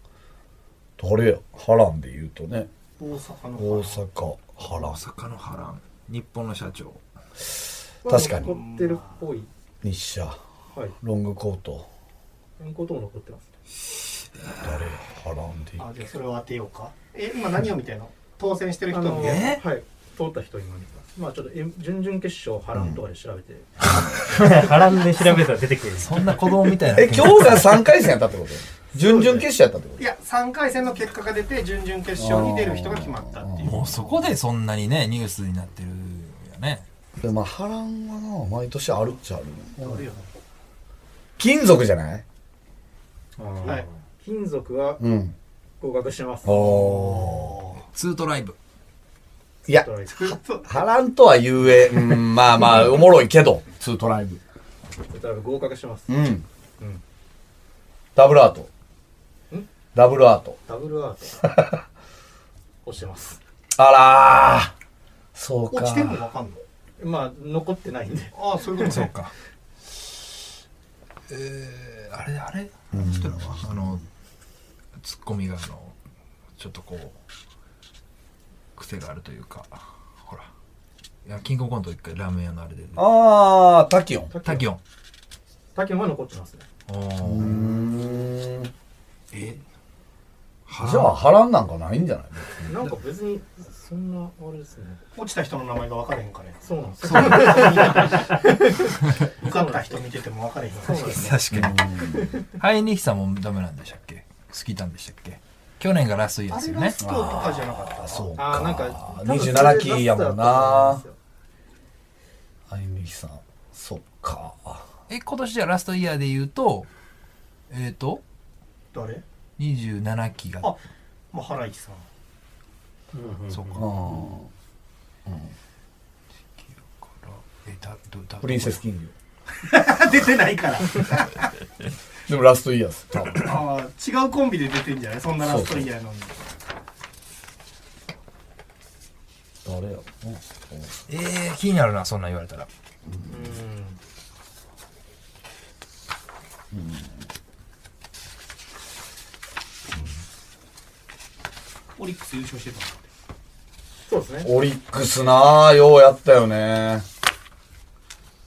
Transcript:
誰や、波乱で言うとね。大阪の。大阪、波大乱。阪の波乱。日本の社長。確かに残ってるっぽい日射、はいロングコート。うんことも残ってます誰や、波乱で言うあ、じゃあそれを当てようか。え、今何を見てんの当選してるあ人のの。えはい通った人今見ますまあちょっと M 準々決勝波乱とかで調べて、波乱で調べたら出てくる。そんな子供みたいな。 え、今日が3回戦やったってこと準々決勝やったってこといや、3回戦の結果が出て、準々決勝に出る人が決まったっていう。もうそこでそんなにね、ニュースになってるよね。でもまあ波乱はな毎年あるっちゃあるあるよね金属じゃないはい。金属はうん合格してますおツートライブ。いやトライトずっと波乱とはゆえ、うん、まあまあおもろいけどツートライブライブ合格してますうん、うんダブルアートダブルアートダブルアート 落ちてますあらーそうか落ちてもわかんのまあ残ってないんでああ、そういうことね。か。えー、あれあれなんていうのはあの、ツッコミがあの、ちょっとこう、癖があるというか、ほら。いや、キングオブコント一回ラーメン屋のあれで、ね。ああタキオンタキオン。 竹馬残ってますねおうーんえじゃあ波乱なんかないんじゃないなんか別にそんなあれですね落ちた人の名前が分かれへんからね。そうなんですよ受かった人見てても分かれへんから。そうですね確かに。ハイニヒさんもダメなんでしたっけ好きなんでしたっけ去年がラストイヤーあですれよラねス。トとかじゃなかった。そうあかーなんか27期やもんな多分それラストだと思うんですよあゆみさんそっかえ、今年じゃあラストイヤーで言うと、えっ、ー、と、誰27期が。あまあ、原市さん。そうあか。ーえ、だ、ど、だ、プリンセス金魚 出てないから。でもラストイヤース多分ああ、違うコンビで出てんじゃないそんなラストイヤーなのに。誰やろなえー、気になるな、そんなん言われたら。オリックス優勝してたのそうですねオリックスなあようやったよね